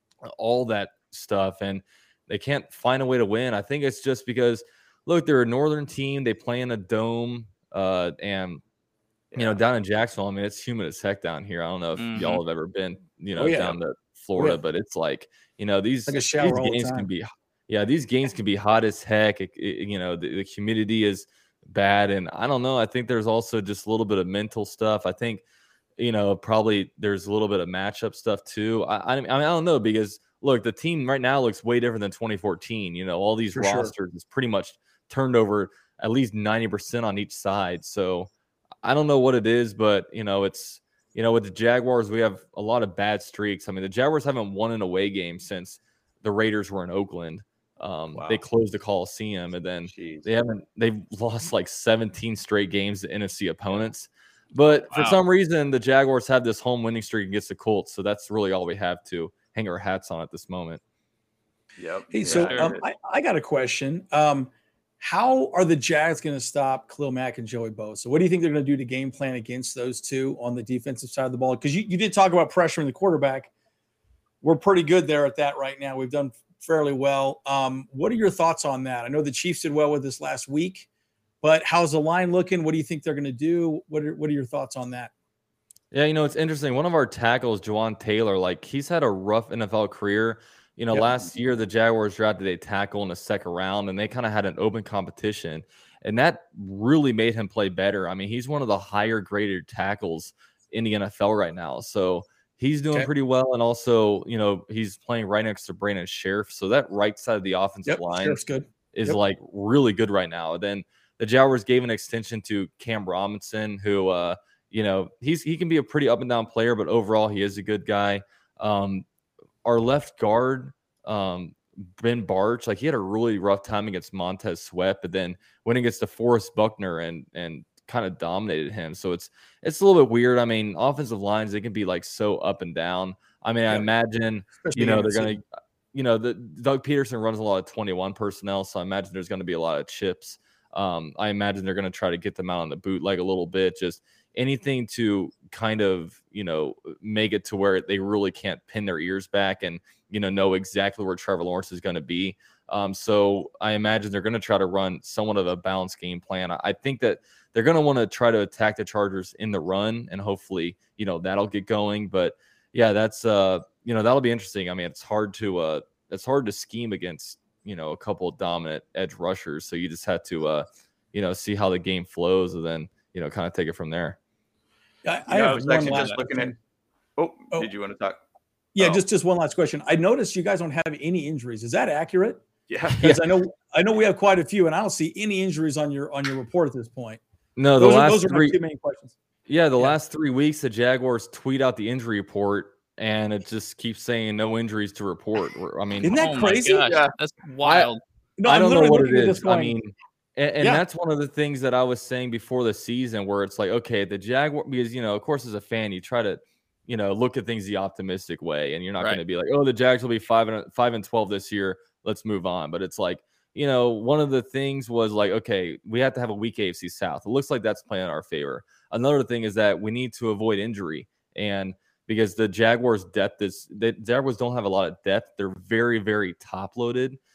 all that stuff, and they can't find a way to win. I think it's just because look, they're a northern team. They play in a dome, uh, and you know, down in Jacksonville, I mean, it's humid as heck down here. I don't know if Mhm. y'all have ever been you know, Oh, yeah. down to Florida, yeah. but it's like, you know, these, Like these all the games can be, yeah, these games can be hot as heck. It- it- you know, the, the humidity is bad. And I don't know. I think there's also just a little bit of mental stuff. I think, you know, probably there's a little bit of matchup stuff too. I, I, mean, I don't know because look, the team right now looks way different than 2014. You know, all these For sure. rosters is pretty much turned over at least 90% on each side. So I don't know what it is, but you know, it's you know, with the Jaguars, we have a lot of bad streaks. I mean, the Jaguars haven't won an away game since the Raiders were in Oakland. Um, Wow. They closed the Coliseum, and then Jeez. they haven't. They've lost like 17 straight games to NFC opponents. But for some reason, the Jaguars have this home winning streak against the Colts. So that's really all we have to hang our hats on at this moment. Yep. Hey, Yeah, so um. I, I got a question. Um, how are the Jags going to stop Khalil Mack and Joey Bosa? What do you think they're going to do to game plan against those two on the defensive side of the ball? Because you, you did talk about pressuring the quarterback. We're pretty good there at that right now. We've done fairly well. Um, what are your thoughts on that? I know the Chiefs did well with this last week, but how's the line looking? What do you think they're going to do? What are, what are your thoughts on that? Yeah, you know, it's interesting. One of our tackles, Jawaan Taylor, like he's had a rough NFL career. You know, Yep. last year the Jaguars drafted a tackle in the second round and they kind of had an open competition. And that really made him play better. I mean, he's one of the higher graded tackles in the NFL right now. So he's doing Okay. pretty well. And also, you know, he's playing right next to Brandon Scherff. So that right side of the offensive Yep, line Scherff's good. is Yep. like really good right now. Then the Jaguars gave an extension to Cam Robinson, who uh, you know, he's he can be a pretty up and down player, but overall he is a good guy. Um, our left guard, um, Ben Bartch, like he had a really rough time against Montez Sweat, but then went against DeForest Buckner and and kind of dominated him. So it's it's a little bit weird. I mean, offensive lines they can be like so up and down. I mean, I imagine especially you know they're gonna you know the doug pederson runs a lot of 21 personnel so i imagine there's going to be a lot of chips um, i imagine they're going to try to get them out on the bootleg a little bit just anything to kind of you know make it to where they really can't pin their ears back and you know know exactly where trevor lawrence is going to be. Um, so i imagine they're going to try to run somewhat of a balanced game plan. I, I think that they're going to want to try to attack the chargers in the run and hopefully you know that'll get going. But yeah that's uh you know that'll be interesting. I mean, it's hard to uh it's hard to scheme against you know a couple of dominant edge rushers. So you just had to uh you know see how the game flows and then you know kind of take it from there. I, I You know, have I was one actually last just looking at. Oh, Oh. did you want to talk? Yeah, Oh. just just one last question. I noticed you guys don't have any injuries. Is that accurate? Yeah. Because I know I know we have quite a few, and I don't see any injuries on your on your report at this point. No, the those, are, last those are three my two main questions. yeah the yeah. last three weeks the Jaguars tweet out the injury report and it just keeps saying no injuries to report. I mean, Isn't that oh crazy? Gosh, Yeah. That's wild. No, I don't know what it is. it at this is. I mean, and, and Yeah. that's one of the things that I was saying before the season, where it's like, okay, the Jaguar, because you know, of course, as a fan, you try to, you know, look at things the optimistic way, and you're not Right. going to be like, oh, the Jags will be five and five and twelve this year. Let's move on. But it's like, you know, one of the things was like, okay, we have to have a weak AFC South. It looks like that's playing in our favor. Another thing is that we need to avoid injury, and because the Jaguars' depth is, the Jaguars don't have a lot of depth. They're very, very top loaded.